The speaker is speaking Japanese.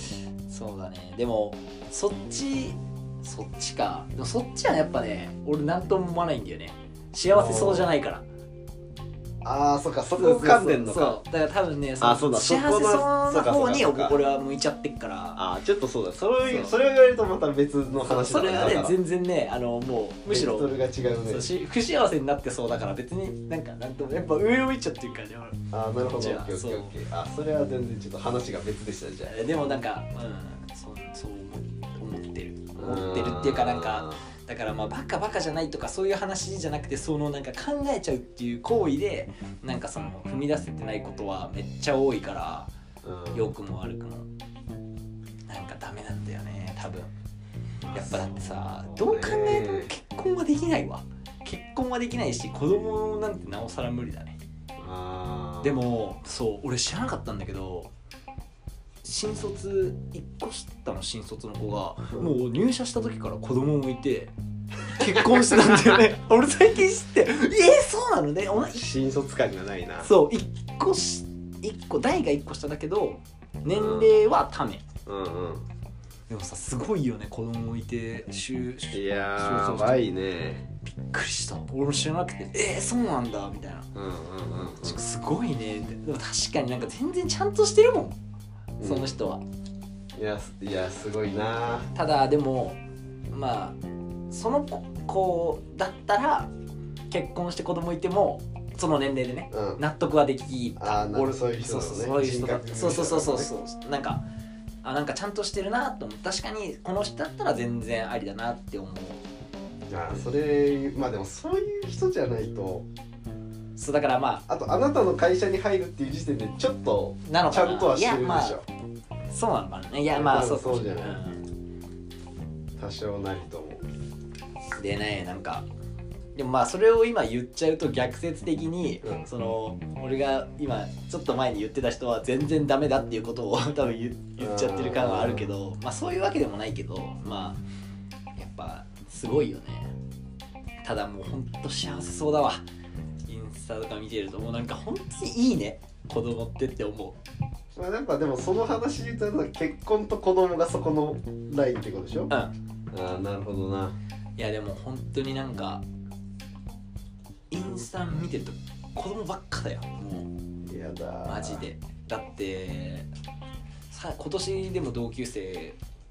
そうだねでもそっちそっちかでもそっちはやっぱね俺なんとも思わないんだよね幸せそうじゃないからああそっかそこを噛んでんのそかうだから多分ねあそそうのだ幸せそこのそそううなかそう方かにそうか俺は向いちゃってっからああちょっとそうだそれそうそれを言われるとまた別のそう話そだれはねだから全然ねあのもうむしろベクトルが違うねそうし不幸せになってそうだから別になんかなんともやっぱ上を向いちゃってるからね俺ああなるほどオじッゃあケーオッケーオッケーあそれは全然ちょっと話が別でしたじゃあえでもなんか、うん、そうそう思思ってる思ってるっていうかなんかだからまあバカバカじゃないとかそういう話じゃなくてそのなんか考えちゃうっていう行為でなんかその踏み出せてないことはめっちゃ多いからうん良くも悪くもなんかダメなんだよね多分やっぱだってさそどうう考ねえても結婚はできないわ結婚はできないし子供なんてなおさら無理だねあーでもそう俺知らなかったんだけど新卒1個下の新卒の子がうんもう入社した時から子供もいて結婚してたんだ よね俺最近知ってえー、そうなのねおない新卒感がないなそう1個し一個代が1個下だけど年齢はためうんうんでもさすごいよね子供いて就いびっやそうそうーそうやばいねくりした俺も知らなくてえー、そうなんだみたいなうんうんうんうんすごいねみたいなでも確かになんか全然ちゃんとしてるもんうんその人は。いやすいやすごいなただでもまあその子子だったら結婚して子供いてもその年齢でねうん納得はできたあーなるほどそういう人そだねうそうそういう人だ人格みたいなねそうそうそうそうそうなんかあなんかちゃんとしてるなと思う確かにこの人だったら全然ありだなって思うあーそれまあでもそういう人じゃないとそうだからまあとあなたの会社に入るっていう時点でちょっとあなのちかゃなんとはしてるいでやましあょそうなのかないやまあ多そう分かもしれそうじゃなうん多少なりともでねなんかでもまあそれを今言っちゃうと逆説的に、うんその俺が今ちょっと前に言ってた人は全然ダメだっていうことを多分言言っちゃってる感はあるけどまあそういうわけでもないけどまあやっぱすごいよねただもうほんと幸せそうだわインスタとか見てるともうなんかほんとにいいね子供ってって思うまあなんかでもその話言うと結婚と子供がそこのラインってことでしょうんああなるほどないやでも本当になんかインスタ見てると子供ばっかだよもうやだーマジでだってさ今年でも同級生